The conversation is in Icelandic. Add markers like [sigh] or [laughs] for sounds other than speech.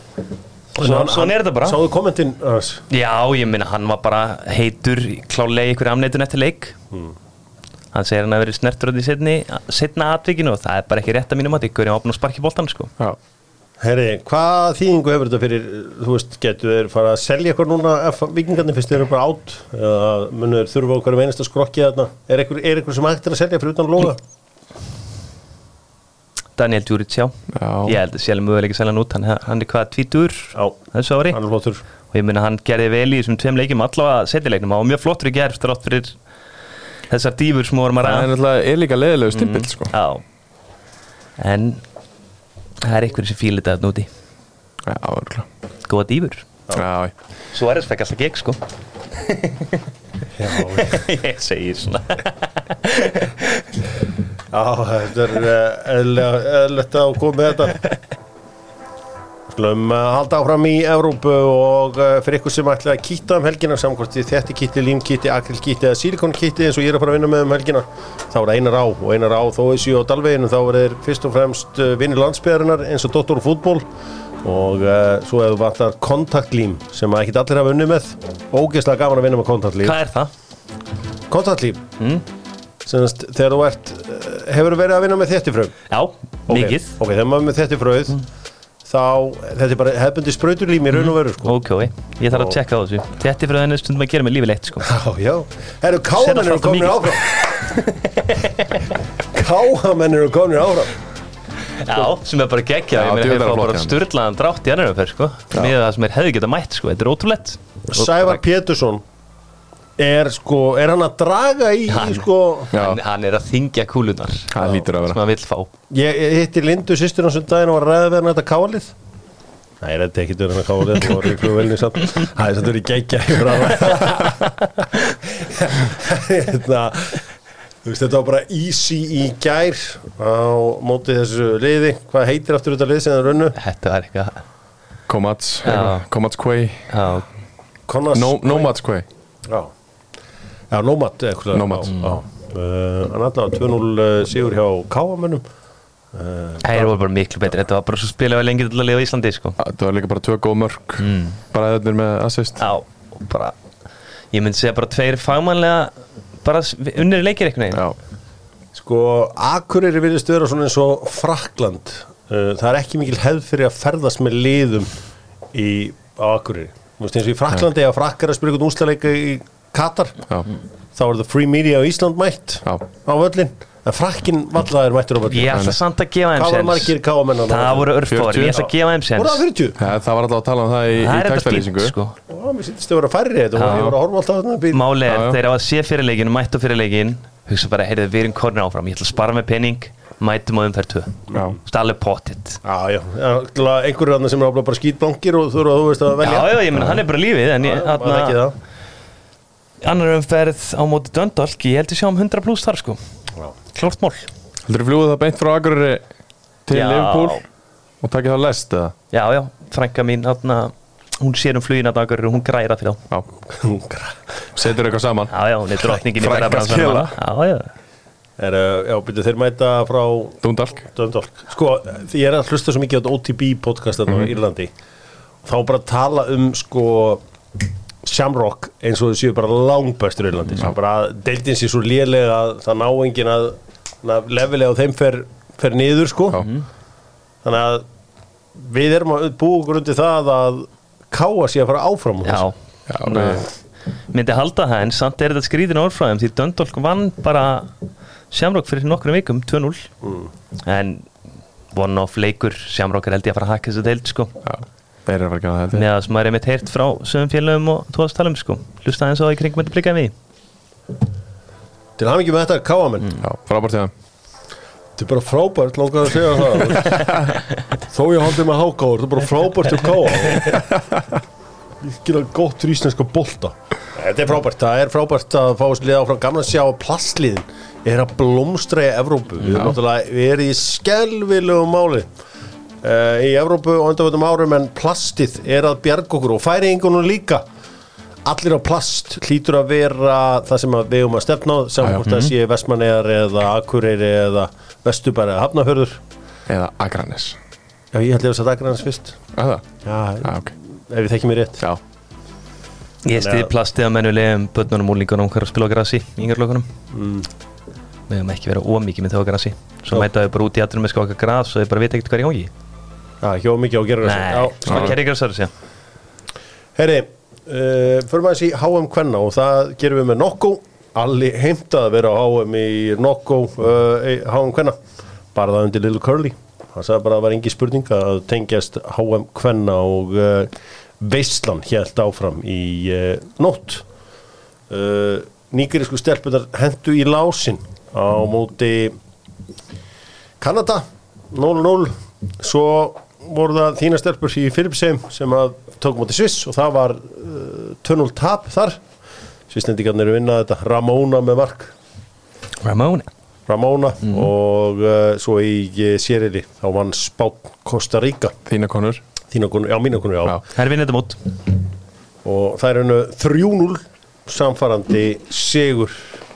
Svo, svona er þetta bara. Sáðu kommentin? Já, ég meina hann var bara heitur klálega í einhverju amneitun eftir leik hann segir hann að verið snertur á því setni, setna atvikinu og það er bara ekki rétt að mínum að ykkur er opn og sparki boltan sko. Já, Herri, hvað þýðingu hefur þetta fyrir, þú veist, getur þeir fara að selja eitthvað núna ef vikingarnir fyrst þeir eru bara átt eða munur þurfa okkur að einasta skrokki þarna? Er eitthvað, er sem hægt er að selja fyrir utan loga? Daniel Djuric, já. Já. ég held að sjálf möguleik að selja hann út. Hann, hann er hvað tvítur Já, þessu ári. Hann er og ég meina hann gerði vel í þessum tveim leikjum allavega setjuleiknum og mjög flottur í gerð strátt fyrir þessar dýfur sem vorum að það er ræða. náttúrulega er líka leðilegu stimpill sko. Já. En það er einhverjum sem fílir þetta núti Já, örgulega Góða dýfur. Já, Svo er þess fekk alltaf gegn sko. Já, [laughs] Ég segir svona. Já þetta er eh, eðlilegt að koma með þetta Skulum halda áfram í Evrópu og uh, fyrir ykkur sem ætla að kýta um helgina samkvæmt því þetta kitti, límkitti, akrilkitti eða sílikonkitti eins og ég er að fara að vinna með um helgina þá er það einar á og einar á þó þessi á Dalveginu þá er þeir fyrst og fremst uh, vinnir landsbyðarinnar eins og Dóttor fútból og uh, svo hefur vantar kontaktlím sem að ekkit allir hafa unni með ógeðslega gaman að vinna með kontaktlím Hvað er það? kontaktlím Mm? Semast, þegar þú ert hefur verið að vinna með þettifröð Já, mikið. ok, þá, þetta er bara hefbundi sprauturlím í raun og veru sko. Ok, ég þarf að tjekka á þessu. Þetta er fyrir þenni stundum að gera með lífi leitt sko. Já, já. Herru, káamenn eru komin áfram. [laughs] Káamenn eru komin áfram. Já, sem er bara geggja Já, Ég meina, þeir er bara styrlaðan drátt í annar umferð sko. Með það sem er hefði geta mætt sko. Þetta er ótrúlegt. Sævar Pétursson er sko, er hann að draga í, í Hann- sko, hann, hann er að þingja kúlunar Það lítur að vera. Sem hann vill fá ég, ég hitti Lindu sýstur hans um daginn og var að við hann þetta káalið. Nei, þetta er ekki dörðan að káalið, það var ykkur velni samt. Það er verið geggja yfir Hérna, þú veist, þetta var bara easy í gær á móti þessu liði. Hvað heitir aftur þetta lið sem það runnu? Þetta var eitthvað Komats. Komats No- Nomads Quay Já, já Nómat eitthvað Nómat. Hann allavega 2-0 uh, sigur hjá Káamönnum uh, það voru bara miklu betri. Þetta var bara svo spilaði lengi til að lifa í Íslandi sko. Það var líka bara tvö góð mörg Mm. Bara þetta með assist. Já, bara Ég myndi segja bara tveir fagmannlega bara unnir leikir eitthvað Sko, Akureyri virðist vera svona eins og Frakland. Uh, Það er ekki mikil hefð fyrir að ferðast með liðum í, á Akureyri. Þú veist eins og í Fraklandi eða frakkar að spila einhvern úslaleika í Katar. Já, þá er það free media á Ísland mætt já. á völlin en frakkin vallaður mættur á völlin Ég ætla samt að gefa þeim Hvað voru séns. margir Káamenn Það voru örfári, 40. ég ætla að gefa þeim Voru það 40? Það, það var alltaf að tala um það í, í Það er þetta textalýsingu fínt sko. Já, mér sýttist að vera færri þetta. Og Já. ég var að horfa alltaf þarna býr Máli er, Já, já. þeir á að sé fyrir leikin mættu fyrir leikin, hugsa bara, heyrðu, við erum kornir áfram. Ég ætla að spara með penning, mætum á umferð 2 Já. Stalli pottit. Já, já, já náttúrulega einhverju þarna sem er áfla bara skítbankir og þú eru að þú veist að Já, velja. Já, ég menn, hann er bara lífið en ég, maður ekki þarna, það annar umferð á móti Döndalk, ég held að sjá um 100 pluss þar sko. Já. Klart mál. Heldur þú fljóðu það beint frá Akureyri til Já. Liverpool og takið það lest eða? Já, já, frænka mín, þarna, hún sér um flugina dagur og hún græra fyrir þá setur eitthvað saman. Já, já, hún er drottningin í hana. Já, já, Er, uh, já, byrju, þeir mæta frá Dundalk. Döndalk Sko, ég er að hlusta svo mikið á OTB podcast þarna á Írlandi. Þá bara að tala um sko Shamrock eins og þau séu bara langbæstur í Írlandi sem bara að deildin sér svo lélega að það ná engin að, að lefilega á þeim fer, fer niður sko. Já. þannig að við erum að búa okkur undir það að káa sér að fara áfram já. Já, myndi halda það en samt er þetta skrítin orðfræðum því Döndalk vann bara Shamrock fyrir nokkrum vikum 2-0 en one-off leikur Shamrock er held ég að fara að hakka þessu deild sko. Já, eru að fara að það með það sem maður er mitt heyrt frá sögum félögum og tóðastalum sko. Hlusta eins og í kringum þetta blikkaði við Til hafa ekki með þetta káamenn Já, frábært þeim. Þetta er bara frábært, langar að segja það. [laughs] Þó ég haldi með hákáður Þetta er bara frábært til káa Ekki það gott fyrir íslenska bolta. Þetta er frábært, það er frábært að fá þessi liða áfram. Gamla að sjá að plastliðin er að blómstra í Evrópu. Við erum náttúrulega, við erum í skelvilegu máli uh, í Evrópu og undanvöldum árum en plastið er að bjarga okkur og færi einhvern líka. Allir á plast hlýtur að vera það sem að við um að stefna á saman hvort það sé Vestmannegar eða Akureyri eða Vesturbæri eða Hafnafjörður Eða Akranes Já, ég held ég að það dagar hans fyrst. Er það? Já, Já, ok. Ef við þekkjum mér rétt. Já, ég stiði plastið að mennulegum börnunum og úlingunum hver að spila á grassi í yngarlökunum við höfum ekki verið ómikið með þjóðgrassi svo Já. mæta við bara út í aðrum með skóka gras og þau bara vita ekkert hvað er í. gangi Já, hjá mikið á þessi Herri, uh, fyrir maður þessi HM Kvenna og það gerum við með Nokko. Alli heimtað að vera á HM í Nokko uh, í HM Kvenna. Bara það undir Little Curly. Hann sagði bara að það var engi spurning að tengjast HM Kvenna og uh, Veistlan helt áfram í nótt. Nýgerisku stelpunar hendu í lásin á móti Kanada 0-0 svo voru það þína stelpur í Filipsheim sem að tók móti Sviss og það var uh, 2-0 tap þar. Svisslendingarnir eru vinnað þetta Ramona með mark. Ramona. Ramona og uh, svo í uh, sérili þá vann Spán Costa Rica. Þína konur. Þína konu, já mína konu, já, Já. Það er vinnið þetta mót. Og það er hennu 3-0 samfarandi sigur.